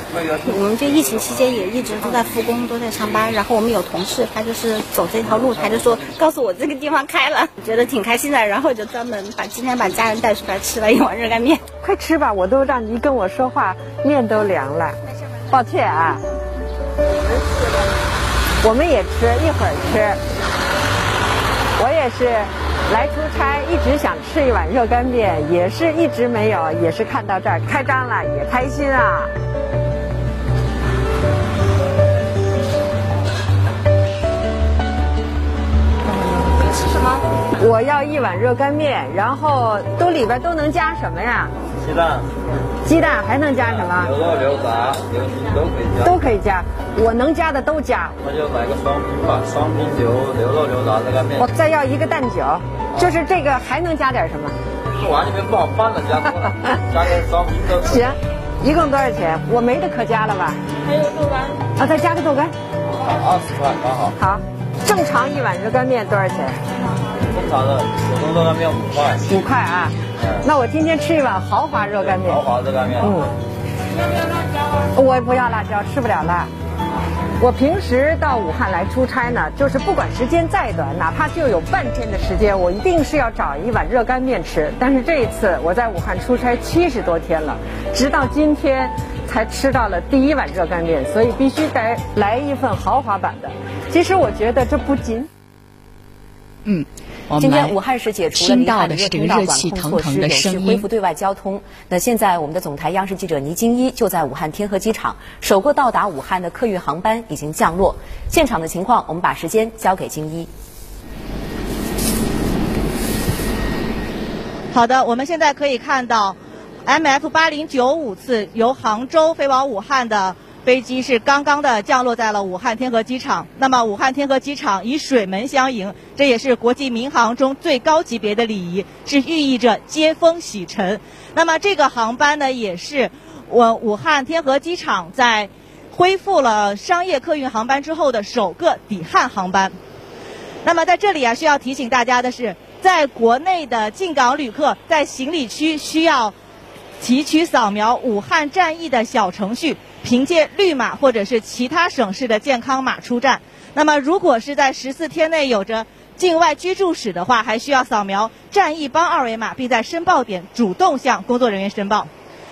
我们这疫情期间也一直都在复工，都在上班。然后我们有同事，他就是走这条路，他就说告诉我这个地方开了，觉得挺开心的。然后就专门把今天把家人带出来吃了一碗热干面。快吃吧，我都让你跟我说话，面都凉了。抱歉啊，我们也吃，一会儿吃。我也是来出差，一直想吃一碗热干面，也是一直没有，也是看到这儿开张了，也开心啊。吃什么？我要一碗热干面，然后都里边都能加什么呀？鸡蛋。鸡蛋还能加什么？牛肉、牛杂、牛筋都可以加。都可以加，我能加的都加。那就买个双拼吧，双拼牛牛肉牛杂热干面。我再要一个蛋饺，就是这个还能加点什么？这碗里面不好放了，加多了，加个双拼都行，一共多少钱？我没的可加了吧？还有豆干。啊，再加个豆干。二十块刚好。好，正常一碗热干面多少钱？正常的普通热干面五块。五块啊。那我今天吃一碗豪华热干面。豪华热干面。嗯。要不要辣椒？我不要辣椒，吃不了辣。我平时到武汉来出差呢，就是不管时间再短，哪怕就有半天的时间，我一定是要找一碗热干面吃。但是这一次我在武汉出差七十多天了，直到今天才吃到了第一碗热干面，所以必须得来一份豪华版的。其实我觉得这不仅，嗯。今天武汉市解除了离汉离鄂通道管控措施，有序恢复对外交通。那现在我们的总台央视记者倪金一就在武汉天河机场，首个到达武汉的客运航班已经降落。现场的情况，我们把时间交给金一。好的，我们现在可以看到，MF 八零九五次由杭州飞往武汉的。飞机是刚刚的降落在了武汉天河机场。那么，武汉天河机场以水门相迎，这也是国际民航中最高级别的礼仪，是寓意着接风洗尘。那么，这个航班呢，也是我武汉天河机场在恢复了商业客运航班之后的首个抵汉航班。那么，在这里啊，需要提醒大家的是，在国内的进港旅客在行李区需要提取扫描武汉战役的小程序。凭借绿码或者是其他省市的健康码出站。那么，如果是在十四天内有着境外居住史的话，还需要扫描站役帮二维码，并在申报点主动向工作人员申报。